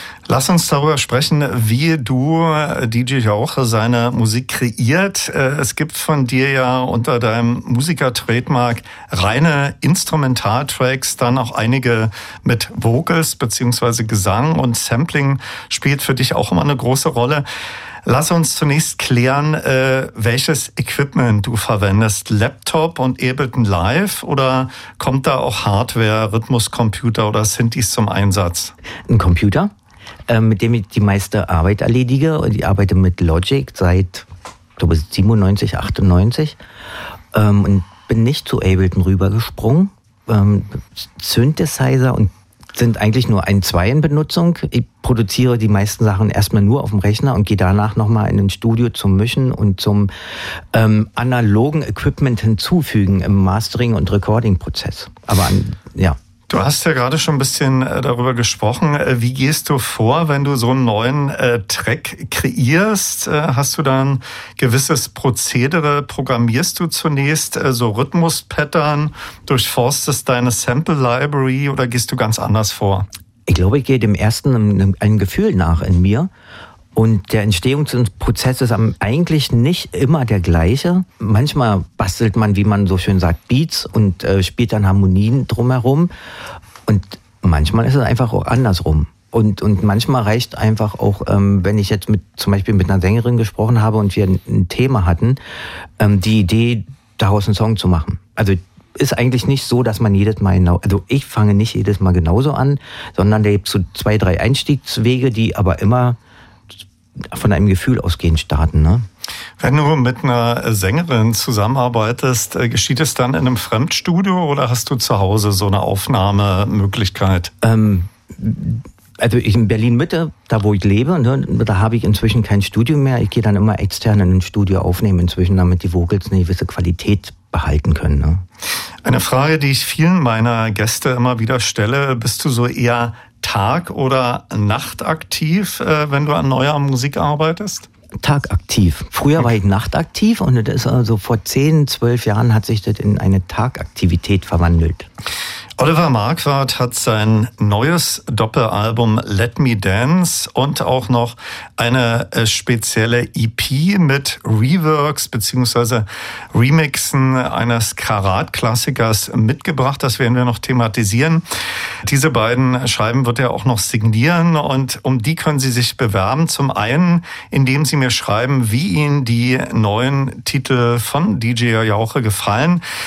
Lass uns darüber sprechen, wie du, DJ Jauche, seine Musik kreiert. Äh, es gibt von dir ja unter deinem Musiker-Trademark reine Instrumentaltracks, dann auch einige mit Vocals beziehungsweise Gesang und Sampling spielt für dich auch immer eine große Rolle. Lass uns zunächst klären, äh, welches Equipment du verwendest. Laptop und Ableton Live oder kommt da auch Hardware, Rhythmuscomputer oder Synthes zum Einsatz? Ein Computer äh, mit dem ich die meiste Arbeit erledige. Und ich arbeite mit Logic seit, glaube 97, 98. Ähm, und bin nicht zu Ableton rübergesprungen. Ähm, Synthesizer und sind eigentlich nur ein, zwei in Benutzung. Ich produziere die meisten Sachen erstmal nur auf dem Rechner und gehe danach nochmal in ein Studio zum Mischen und zum ähm, analogen Equipment hinzufügen im Mastering- und Recording-Prozess. Aber an, ja. Du hast ja gerade schon ein bisschen äh, darüber gesprochen. Äh, wie gehst du vor, wenn du so einen neuen äh, Track kreierst? Hast du dann gewisses Prozedere? Programmierst du zunächst so Rhythmus-Pattern? Durchforstest deine Sample-Library oder gehst du ganz anders vor? Ich glaube, ich gehe dem ersten ein Gefühl nach in mir und der Entstehungsprozess ist eigentlich nicht immer der gleiche. Manchmal bastelt man, wie man so schön sagt, Beats und äh, spielt dann Harmonien drumherum. Und manchmal ist es einfach auch andersrum. Und, und manchmal reicht einfach auch, ähm, wenn ich jetzt mit zum Beispiel mit einer Sängerin gesprochen habe und wir ein, ein Thema hatten, ähm, die Idee, daraus einen Song zu machen. Also ist eigentlich nicht so, dass man jedes Mal genau, also ich fange nicht jedes Mal genauso an, sondern da gibt es so zwei, drei Einstiegswege, die aber immer von einem Gefühl ausgehend starten. Ne? Wenn du mit einer Sängerin zusammenarbeitest, äh, geschieht es dann in einem Fremdstudio oder hast du zu Hause so eine Aufnahmemöglichkeit? Ähm, also ich in Berlin Mitte, da wo ich lebe, ne, da habe ich inzwischen kein Studio mehr. Ich gehe dann immer extern in ein Studio aufnehmen inzwischen, damit die Vocals eine gewisse Qualität behalten können. Ne? Eine Frage, die ich vielen meiner Gäste immer wieder stelle, bist du so eher Tag- oder Nachtaktiv, äh, wenn du an neuer Musik arbeitest? Tagaktiv. Früher war ich nachtaktiv und das ist also vor 10, 12 Jahren hat sich das in eine Tagaktivität verwandelt. Oliver Marquardt hat sein neues Doppelalbum Let Me Dance und auch noch eine äh, spezielle EP mit Reworks bzw. Remixen eines Karat-Klassikers mitgebracht. Das werden wir noch thematisieren. Diese beiden Scheiben wird er auch noch signieren und um die können Sie sich bewerben. Zum einen, indem Sie mir schreiben, wie Ihnen die neuen Titel von DJ Jauche gefallen.